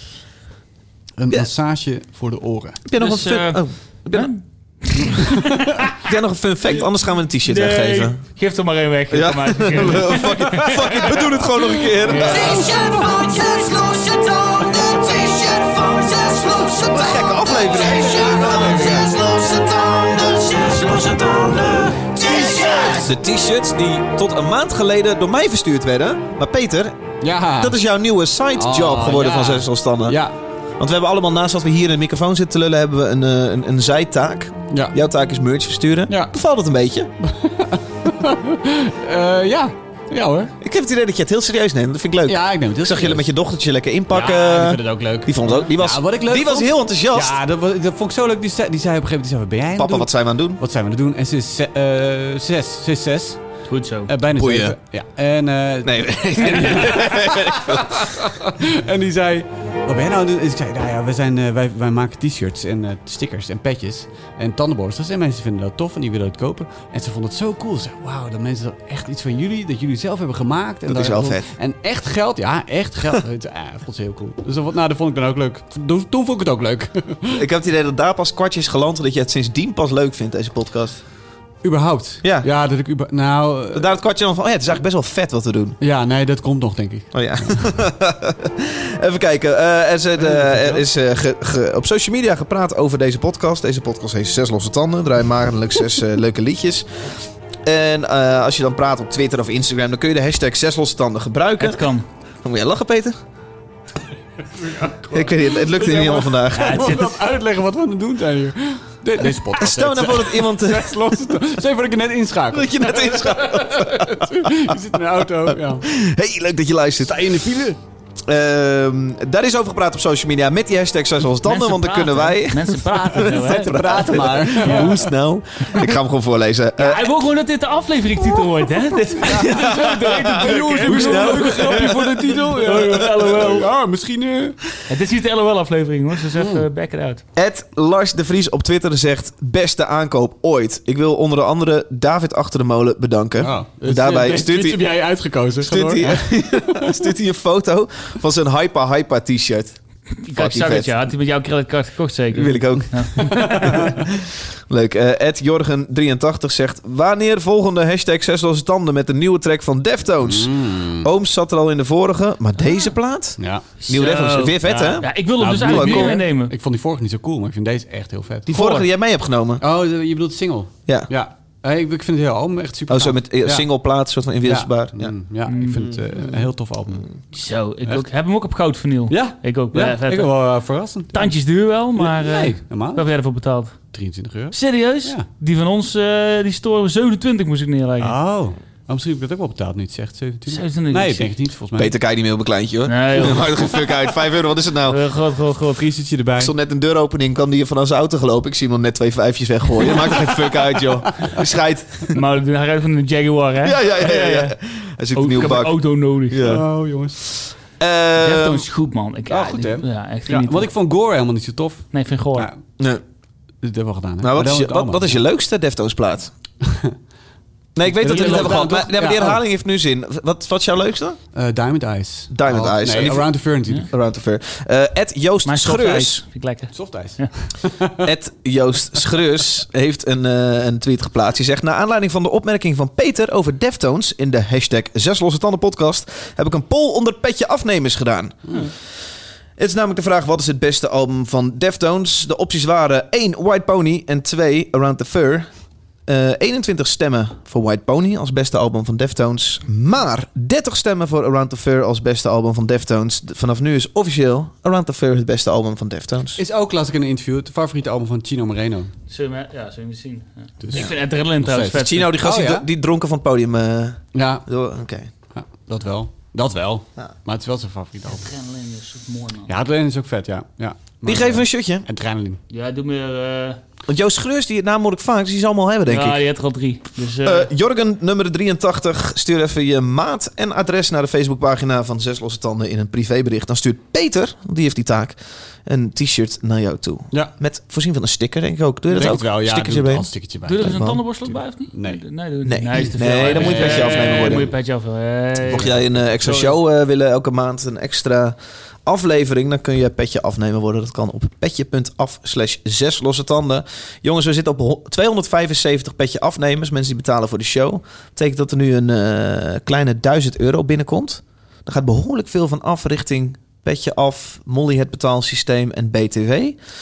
Een massage voor de oren. Heb je nog Dus, wat... eh, fun- oh, ik ben- Ja? Heb jij nog een fun fact? Anders gaan we een t-shirt weggeven. Geef er maar één weg. Ja. Maar fuck, it, fuck it, we doen het gewoon nog een keer. T-shirt van Zesloze Tanden. T-shirt van Zesloze Tanden. gekke aflevering. T-shirt van Zesloze Tanden. Zesloze Tanden. T-shirt. De t-shirts die tot een maand geleden door mij verstuurd werden. Maar Peter, Ja. dat is jouw nieuwe side job Oh, geworden ja. van Zes Losstanden. Ja. Want we hebben allemaal, naast dat we hier in de microfoon zitten te lullen, hebben we een, eh, een, een zijtaak. Ja. Jouw taak is merch versturen. Ja. Bevalt het een beetje? Eh, ja. Ja hoor. Ik heb het idee dat je het heel serieus neemt. Dat vind ik leuk. Ja, ik neem het heel Ik zag jullie met je dochtertje lekker inpakken. Ja, ik vind het ook leuk. Die vond het ook. Die was, Ja, wat ik leuk die was vond- heel enthousiast. Ja, dat, was- dat vond ik zo leuk. Die zei, die zei op een gegeven moment, die zei, wat ben jij aan het Papa, doen? wat zijn we aan het doen? Wat zijn we aan het doen? En ze is ze- eh, zes. Ze is zes. Goed zo. Eh, bijna Boeien. zeven. Ja. En, eh, Nee, en die zei, wat ben jij nou aan het doen? En ik zei, nou ja, wij, zijn, eh, wij, wij maken t-shirts en eh, stickers en petjes en tandenborstels. En mensen vinden dat tof en die willen het kopen. En ze vonden het zo cool. Ze zei, wauw, dat mensen dat echt iets van jullie, dat jullie zelf hebben gemaakt. En Dat is wel vet. En echt geld, ja, echt geld. Het- ah, dat vond ze heel cool. Dus dat, vond- nou, dat vond ik dan ook leuk. Toen, toen vond ik het ook leuk. ik heb het idee dat daar pas kwartjes geland en dat je het sindsdien pas leuk vindt, deze podcast. Überhaupt. Ja. Ja, dat ik uber... Nou, eh, Dat daar het kwartje dan van, oh ja, het is eigenlijk best wel vet wat we doen. ja, nee, dat komt nog, denk ik. Oh ja. Even kijken. Eh, er is, eh, de- er is eh, ge- ge- op social media gepraat over deze podcast. Deze podcast heet Zes Losse Tanden. Draai maandelijks zes eh, leuke liedjes. En eh, als je dan praat op Twitter of Instagram, dan kun je de hashtag Zes Losse Tanden gebruiken. Het kan. Dan moet jij lachen, Peter. ik weet niet, het- het lukt hier niet helemaal vandaag. Ja, het Ik zit- moet dat uitleggen wat we aan het doen zijn hier. De- deze podcast. Stel nou voor dat iemand... eh, Zes losse tanden. Zeg voor dat ik het net inschakel. dat je net inschakelt. Je zit in een auto. Ja. Hey, leuk dat je luistert. Sta je in de file? daar is over gepraat op social media met die hashtag Zes Losse Tanden, Mensen want dan kunnen praten. wij... Mensen praten. zo, hè. Zet te praten maar. Hoe is het nou? Ik ga hem gewoon voorlezen. Eh, Hij wil gewoon dat dit de afleveringtitel wordt, hè? Dit dit is ook dood. Jongens, Oh. Hoe is het nou? grapje voor de titel. Ja, Ja, misschien... eh, Het is niet de LOL-aflevering, hoor. Dus even eh, back it out. Ed Lars de Vries op Twitter zegt: Beste aankoop ooit. Ik wil onder de andere David achter de molen bedanken. oh, dus, Daarbij eh, stuurt dit heb hij, jij uitgekozen. Ga stuurt, door. hij, stuurt hij een foto van zijn Hypa Hypa t-shirt. Ik zag vet. het, ja. Had hij met jouw creditcard gekocht, zeker? Die wil ik ook. Leuk. Eh, Ed Jorgen83 zegt: Wanneer volgende hashtag Zesloze Tanden met de nieuwe track van Deftones? Ooms zat er al in de vorige, maar deze plaat? Ja. Nieuwe Ah. Zo. Deftones, weer vet ja. hè? Ja, ik wil hem Nou, dus eigenlijk nieuwe meer meenemen. Ik vond die vorige niet zo cool, maar ik vind deze echt heel vet. Die vorige Voor. die jij mee hebt genomen. Oh, je bedoelt de single? Ja. Ja. Eh, ik, ik vind het heel album echt super Oh, zo gaaf. met eh, Ja. single plaat, soort van inwisselbaar. Ja, Ja. Mm, ja, ik vind het eh, een heel tof album. Zo, ik ook, heb hem ook op goud verniel. Ja? Ik ook. Ja, eh, vet. ik wel eh, verrassend. Tandjes duur wel, maar... eh Nee, Wat normaal. heb jij ervoor betaald? 23 euro. Serieus? Ja. Die van ons, eh, die storen we 27 moest ik neerleggen. Ah. Oh. Oh, misschien heb ik dat ook wel betaald nu het zegt. 27? 27, Nee, ik ik denk het niet. Volgens mij. Peter, kijk niet meer op een kleintje hoor. Nee, joh. Maakt geen fuck uit. 5 euro, wat is het nou? Eh, god, god, god. Friesertje erbij. Ik stond net een deuropening, kwam die van zijn auto gelopen. Ik zie iemand net twee vijfjes weggooien. Maakt er geen fuck uit, joh. Scheid. Maar hij rijdt van een Jaguar, hè? Ja, ja, ja, ja. ja. Hij zoekt Oh, een ik nieuwe heb een bak. auto nodig. Ja. Oh, jongens. Ehm, Deftones is goed, man. Ik, Ah, ja, goed, dit- hè? Ja, echt Ja, niet. want ik vond Gore helemaal niet zo tof. Nee, vind goor. Ja, nee. dat hebben we gedaan. hè. Nou, Maar wat dan is, je, het wat, allemaal. wat is je leukste Deftones plaat? Nee, ik weet dat we dit hebben gehad. Maar, nee, maar die Ja. herhaling heeft nu zin. Wat, wat is jouw leukste? Eh, Diamond Eyes. Oh, Diamond Eyes. En Nee, die- Around the Fern natuurlijk. Around the Fair. Eh, Ed Joost Mijn Schreurs. schurfijs vind ik lekker. Soft Eyes. Ed Joost Schreurs heeft een, eh, een tweet geplaatst. Die zegt... Naar aanleiding van de opmerking van Peter over Deftones... in de hashtag Zes Losse Tanden podcast... heb ik een poll onder petje afnemers gedaan. Het is namelijk de vraag... wat is het beste album van Deftones? De opties waren 1. White Pony en 2. Around the Fur... Eh, 21 stemmen voor White Pony als beste album van Deftones. Maar 30 stemmen voor Around the Fur als beste album van Deftones. D- Vanaf nu is officieel Around the Fur het beste album van Deftones. Is ook, las ik in een interview, het favoriete album van Chino Moreno. Zullen we, ja, zullen we zien. Ja. Dus- Ik vind Adrenaline trouwens steeds. vet. Chino, die gast Oh, die, ja? dro- die dronken van het podium. eh, Ja, door- Oké. ja, dat wel. Dat wel. Ja. Maar het is wel zijn favoriete album. Adrenaline is ook mooi, man. Ja, Adrenaline is ook vet, ja. ja. eh, Die geven een shutje. Adrenaline. Ja, doe meer... eh Want Joost Schreurs, die het naam hoor ik vaak, dus die zal allemaal hebben, denk ja, ik. die had er al drie. Dus, eh, Eh, Jorgen, nummer 83, stuur even je maat en adres naar de Facebookpagina van Zes Losse Tanden in een privébericht. Dan stuurt Peter, want die heeft die taak, een t-shirt naar jou toe. Ja. Met voorzien van een sticker, denk ik ook. Doe je dat Denk ook? het wel, ja. Stickers doe er erbij. al een stickertje bij. Doe er eens Leuk, een man. tandenborstel bij of niet? Nee. Nee, doe het Nee. niet. is te veel. Nee, dan moet je Nee, petje afnemen worden. moet je petje afnemen. Hey. Mocht jij een eh, extra Sorry. show eh, willen, elke maand een extra aflevering, dan kun je petje afnemen worden. Dat kan op petje.af slash zes losse tanden. Jongens, we zitten op ho- 275 petje afnemers. Mensen die betalen voor de show. Betekent dat er nu een eh, kleine 1000 euro binnenkomt. Daar gaat behoorlijk veel van af richting petje af, Molly het betaalsysteem en BTW. En